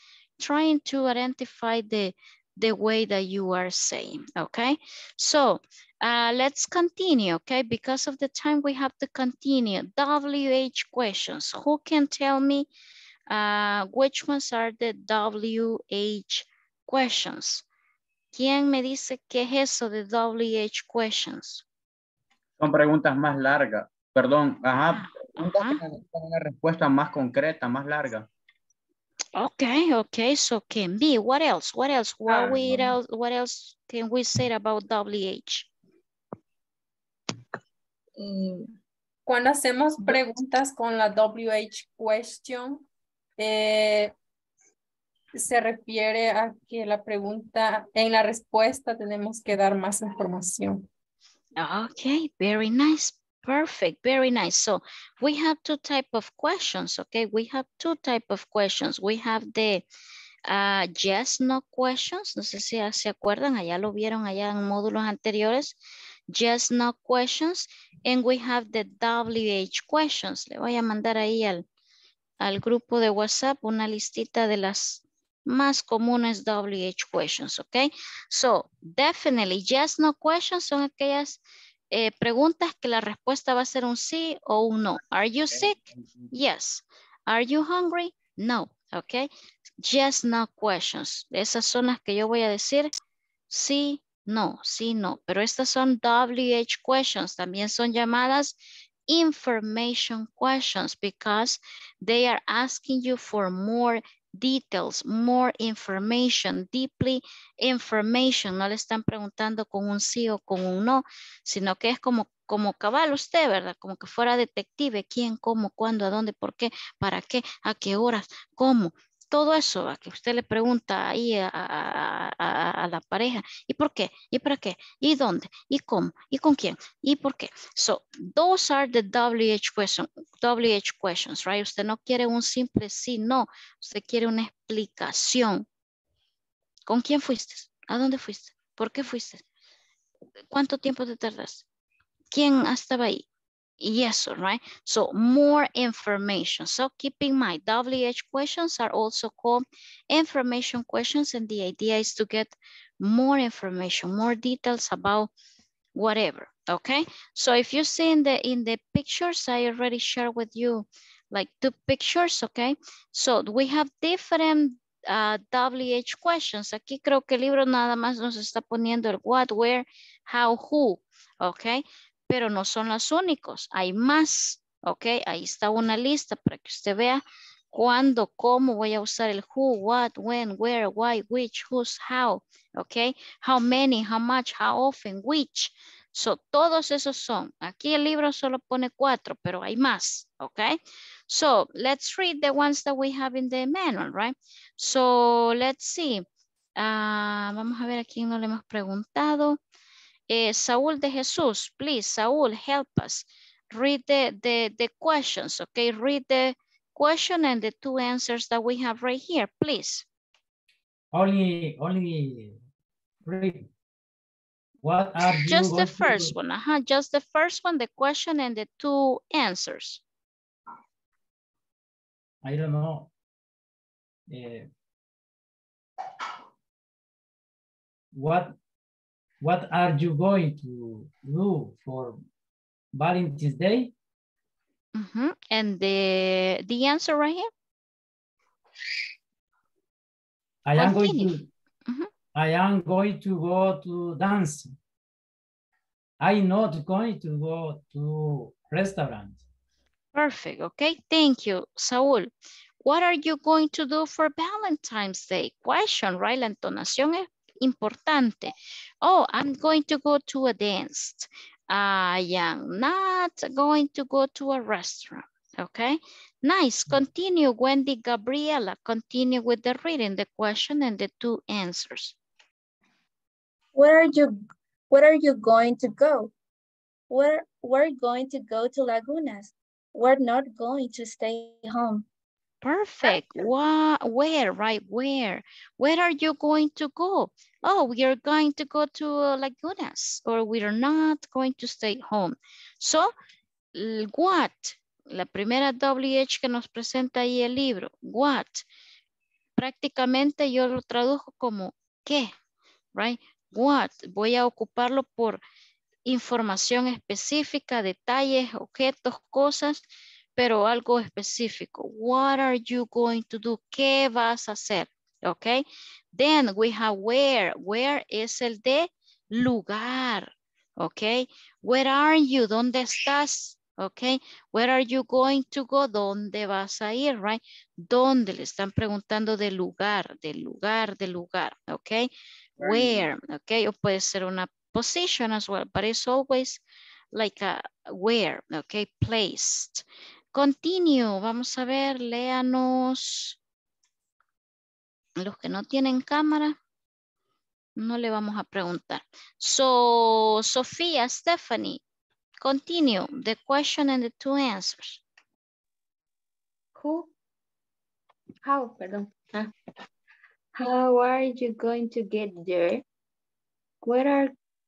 trying to identify the, the way that you are saying. Okay, so uh, let's continue. Okay, because of the time, we have to continue. WH questions. Who can tell me uh, which ones are the WH questions? ¿Quién me dice qué es eso de WH questions? Son preguntas más largas. Perdón, ajá. Preguntas Ajá. que necesitan una respuesta más concreta, más larga. Okay, okay, so can be. What else? What else? What Ah, we no. else? What else can we say about WH? Mm, Cuando hacemos preguntas con la WH question, eh, se refiere a que la pregunta, en la respuesta tenemos que dar más información. Okay, very nice. Perfect, very nice. So we have two type of questions, okay? We have two type of questions. We have the uh, yes, no questions. No sé si ya se acuerdan, allá lo vieron allá en módulos anteriores. Yes, no questions. And we have the WH questions. Le voy a mandar ahí al, al grupo de WhatsApp una listita de las más comunes WH questions, okay? So, definitely, yes, no questions son aquellas eh, preguntas que la respuesta va a ser un sí o un no. Are you sick? Yes. Are you hungry? No. Okay. Yes, no questions. Esas son las que yo voy a decir sí, no, sí, no. Pero estas son WH questions. También son llamadas information questions because they are asking you for more details, more information, deeply information. No le están preguntando con un sí o con un no, sino que es como, como cabal usted, ¿verdad? Como que fuera detective, quién, cómo, cuándo, a dónde, por qué, para qué, a qué horas, cómo. Todo eso ¿va? que usted le pregunta ahí a, a- a- a la pareja, ¿y por qué? ¿Y para qué? ¿Y dónde? ¿Y cómo? ¿Y con quién? ¿Y por qué? So, those are the WH, question, WH questions, right? Usted no quiere un simple sí, no. Usted quiere una explicación. ¿Con quién fuiste? ¿A dónde fuiste? ¿Por qué fuiste? ¿Cuánto tiempo te tardaste? ¿Quién estaba ahí? Y eso, right? So more information. So keep in mind, WH questions are also called information questions and the idea is to get more information, more details about whatever, okay? So if you see in the, in the pictures, I already shared with you like two pictures, okay? So we have different uh, WH questions. Aquí creo que el libro nada más nos está poniendo el what, where, how, who, okay? Pero no son los únicos, hay más, okay? Ahí está una lista para que usted vea cuándo, cómo voy a usar el who, what, when, where, why, which, whose, how, okay? How many, how much, how often, which. So, todos esos son. Aquí el libro solo pone cuatro, pero hay más, okay? So, let's read the ones that we have in the manual, right? So, let's see. Ah, vamos a ver a quién no le hemos preguntado. Eh, Saúl de Jesús, please, Saúl, help us. Read the, the, the questions, okay? Read the question and the two answers that we have right here, please. Only, only read. What are you Just the first one, uh-huh, just the first one, the question and the two answers. I don't know. Eh, what what are you going to do for Valentine's Day? Mhm, And the, the answer right here? I am going to Mhm. I am going to go to dance. I'm not going to go to restaurant. Perfect, okay, thank you, Saúl. What are you going to do for Valentine's Day? Question, right? La entonación es importante. Oh, I'm going to go to a dance. I am not going to go to a restaurant, okay? Nice, continue, Wendy Gabriela. Continue with the reading, the question and the two answers. Where are you where are you going to go? We're we're going to go to Lagunas. We're not going to stay home. Perfect. Wha- where, right? Where? Where are you going to go? Oh, we are going to go to Lagunas or we are not going to stay home. So, what? La primera WH que nos presenta ahí el libro. What? Prácticamente yo lo tradujo como ¿qué? Right? What? Voy a ocuparlo por información específica, detalles, objetos, cosas, pero algo específico. What are you going to do? ¿Qué vas a hacer? Okay. Then we have where. Where es el de lugar. Okay. Where are you? ¿Dónde estás? Okay. Where are you going to go? ¿Dónde vas a ir? Right. ¿Dónde? Le están preguntando del lugar, del lugar, del lugar. Okay. Where. Okay. O puede ser una position as well, but it's always like a where. Okay. Placed. Continue. Vamos a ver, léanos. Los que no tienen cámara, no le vamos a preguntar. So, Sofía, Stephanie, continue the question and the two answers. Who? How, perdón. Ah. How are you going to get there? Where are,